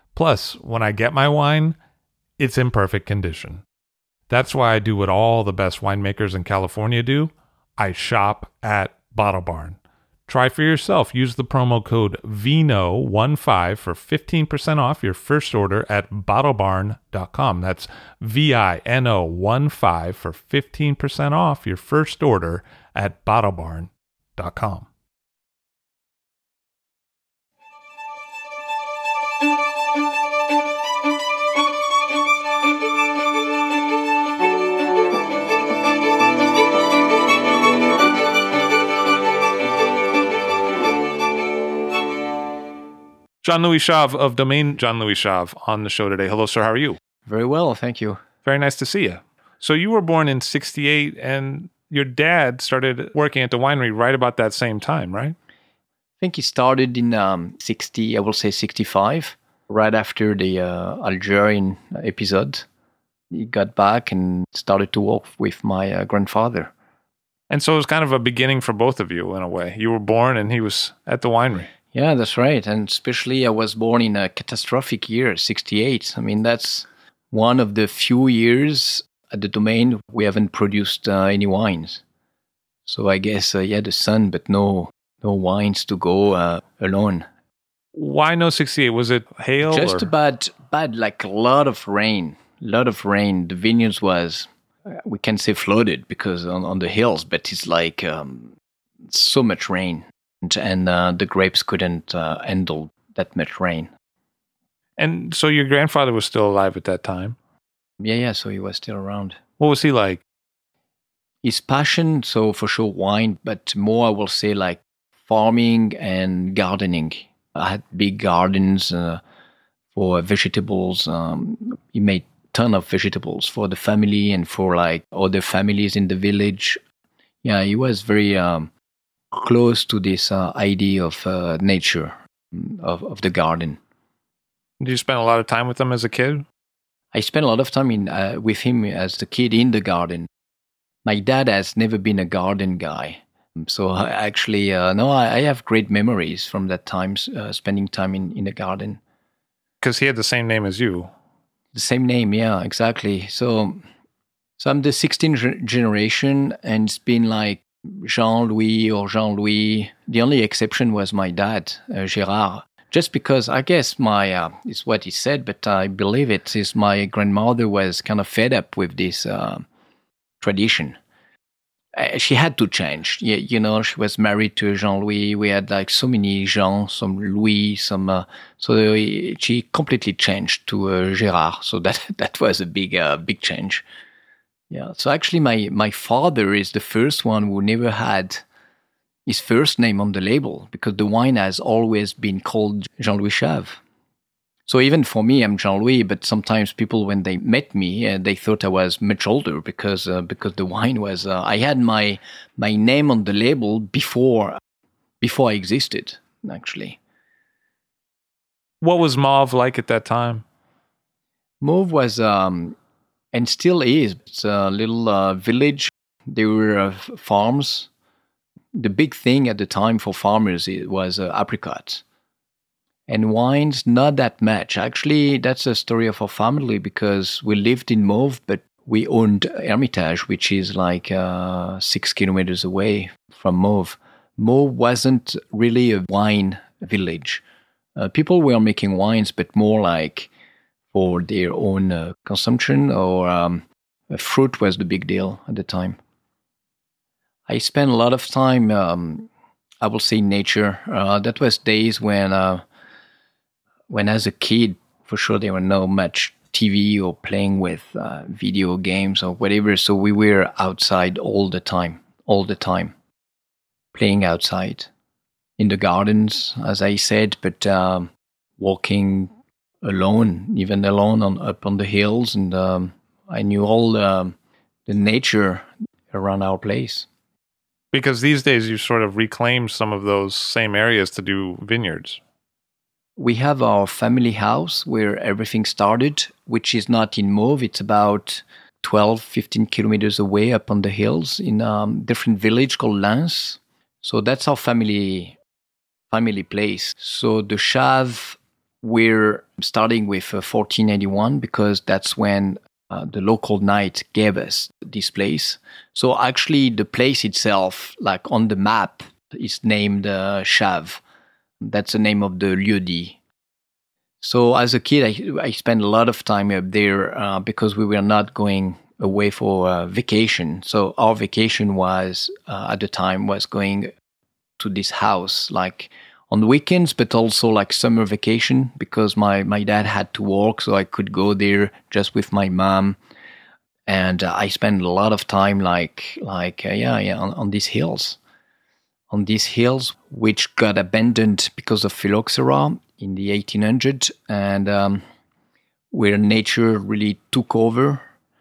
Plus, when I get my wine, it's in perfect condition. That's why I do what all the best winemakers in California do I shop at Bottle Barn. Try for yourself. Use the promo code VINO15 for 15% off your first order at bottlebarn.com. That's V I N O 1 5 for 15% off your first order at bottlebarn.com. Jean Louis Chave of Domaine Jean Louis Chave on the show today. Hello, sir. How are you? Very well, thank you. Very nice to see you. So you were born in 68 and your dad started working at the winery right about that same time, right? I think he started in um, 60, I will say 65, right after the uh, Algerian episode. He got back and started to work with my uh, grandfather. And so it was kind of a beginning for both of you in a way. You were born and he was at the winery. Yeah, that's right. And especially I was born in a catastrophic year, 68. I mean, that's one of the few years at the domain we haven't produced uh, any wines. So I guess, uh, yeah, the sun, but no no wines to go uh, alone. Why no 68? Was it hail? Just or? bad, bad, like a lot of rain. A lot of rain. The vineyards was, we can say flooded because on, on the hills, but it's like um, so much rain. And, and uh, the grapes couldn't uh, handle that much rain. And so your grandfather was still alive at that time? Yeah, yeah. So he was still around. What was he like? His passion, so for sure wine, but more I will say like farming and gardening. I had big gardens uh, for vegetables. Um, he made ton of vegetables for the family and for like other families in the village. Yeah, he was very um, close to this uh, idea of uh, nature of, of the garden. Did you spend a lot of time with him as a kid? I spent a lot of time in uh, with him as a kid in the garden. My dad has never been a garden guy, so I actually uh, no, I, I, have great memories from that time uh, spending time in in the garden. Because he had the same name as you. The same name, yeah, exactly. So, so I'm the 16th generation, and it's been like Jean Louis or Jean Louis. The only exception was my dad, uh, Gérard just because I guess my uh, it's what he said, but I believe it is my grandmother was kind of fed up with this uh, tradition. Uh, she had to change. Yeah, you know, she was married to Jean Louis. We had like so many Jean, some Louis, some. Uh, so she completely changed to uh, Gérard. So that that was a big big change. Yeah. So actually, my my father is the first one who never had his first name on the label because the wine has always been called Jean Louis Chave. So even for me, I'm Jean Louis, but sometimes people, when they met me, uh, they thought I was much older because uh, because the wine was. Uh, I had my my name on the label before before I existed, actually. What was Mauves like at that time? Mauves was um, and still is. It's a little uh, village. There were uh, farms the big thing at the time for farmers it was uh, apricots. And wines, not that much. Actually, that's a story of our family because we lived in Mauves, but we owned Hermitage, which is like uh, six kilometers away from Mauves. Mauves wasn't really a wine village. Uh, people were making wines, but more like for their own uh, consumption, or um, fruit was the big deal at the time. I spent a lot of time, um, I will say, nature. Uh, that was days when, uh, when as a kid, for sure, there were no much TV or playing with uh, video games or whatever. So we were outside all the time, all the time, playing outside in the gardens, as I said, but um, walking alone, even alone on up on the hills, and um, I knew all the, the nature around our place because these days you sort of reclaim some of those same areas to do vineyards. We have our family house where everything started, which is not in Mauves. It's about 12, 15 kilometers away up on the hills in a different village called Lemps. So that's our family family place. So the Chave, we're starting with uh, 1481 because that's when uh, the local knight gave us this place. So actually, the place itself, like on the map, is named uh, Chave. That's the name of the lieu-dit. So as a kid, I, I spent a lot of time up there uh, because we were not going away for uh, vacation. So our vacation was uh, at the time was going to this house, like on the weekends, but also like summer vacation because my, my dad had to work, so I could go there just with my mom. And uh, I spent a lot of time like like uh, yeah yeah on, on, these hills, on these hills which got abandoned because of phylloxera in the 1800s, and um, where nature really took over.